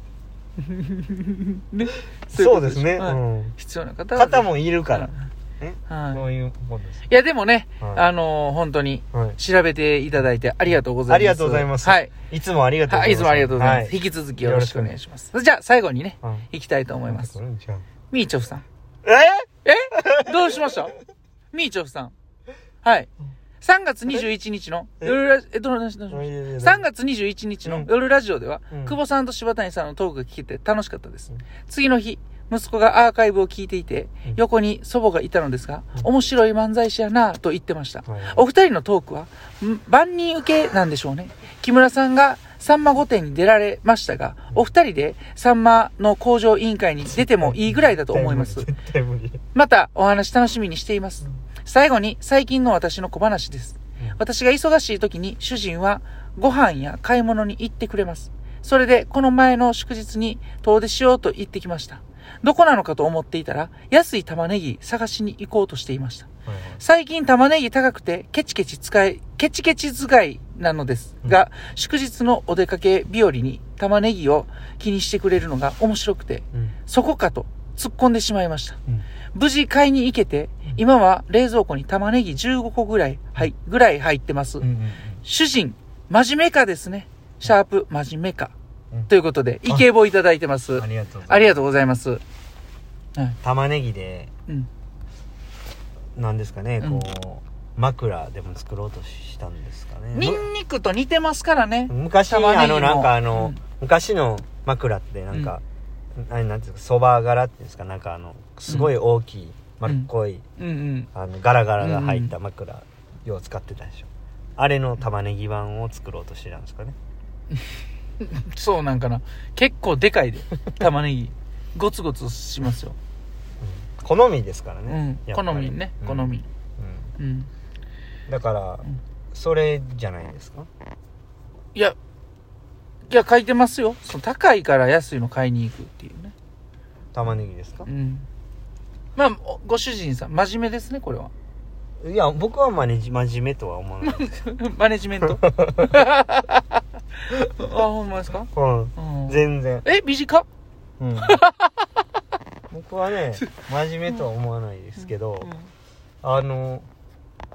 ねそうですね、はいうん、必要な方はぜひ方もいるから、ねはいそういうことですいやでもね、はいあのー本当にはい調べていただいてありがとうございますありがとうございますはい、いつもありがとうござはます。いい、いつもありがとうございます、は引き続きよろしくお願いしますじゃあ最後にねはい行きたいと思いますなんかあるんちゃうみーちょふさんええ どうしましたみーちょふさんはい3月21日のえ夜ラジえどの話どうしました3月21日うのん夜ラジオでは、うん久保さんと柴谷さんのトークが聞けて楽しかったです、うん次の日息子がアーカイブを聞いていて、うん横に祖母がいたのですが、うん面白い漫才師やなぁと言ってました、はいお二人のトークはん万人受けなんでしょうね木村さんが「さんま御殿」に出られましたがお二人で「さんま」の向上委員会に出てもいいぐらいだと思います絶対無理。絶またお話楽しみにしていますうん最後に最近の私の小話ですうん私が忙しい時に主人はご飯や買い物に行ってくれますそれでこの前の祝日に遠出しようと言ってきましたどこなのかと思っていたら安い玉ねぎ探しに行こうとしていました対無理。最近玉ねぎ高くてケチケチ使い、ケチケチ使いなのですが、祝日のお出かけ日和に玉ねぎを気にしてくれるのが面白くて、うんそこかと突っ込んでしまいました。うん無事買いに行けて、今は冷蔵庫に玉ねぎ15個ぐらい、はい、ぐらい入ってます。うんうん主人、真面目かですね。シャープ、真面目かうん。ということで、イケボいただいてますうんあ。りがとうござあいりますがとうございます。はい。玉ねぎでうん。なんですかねうんこう枕でも作ろうとしたんですかねニンニクと似てますからね。昔玉ねぎもあのなんかあの、うん昔の枕ってなんか、あれなんていうんですかそば柄っていうんですかなんかあのすごい大きい丸っこい、うんうん。あのガラガラが入った枕を使ってたでしょ、あれの玉ねぎ版を作ろうとしてたんですかねそうなんかな。結構でかいで。玉ねぎ。 ゴツゴツしますよ。好みですからうねん、。やっ好ぱりみね。うん好み。ううん。んだからんそれじゃないですかいや、いや、書いてますよ。その高いから安いの買いに行くっていうね。玉ねぎですかう、ん。まあ、おご主人さん、真面目ですね、これは。 いや僕はまあね真面目とは思わないですマネジメン ト。あ、ほんまですかうんうん。全然、え、短っうん 僕はね真面目とは思わないですけど、あの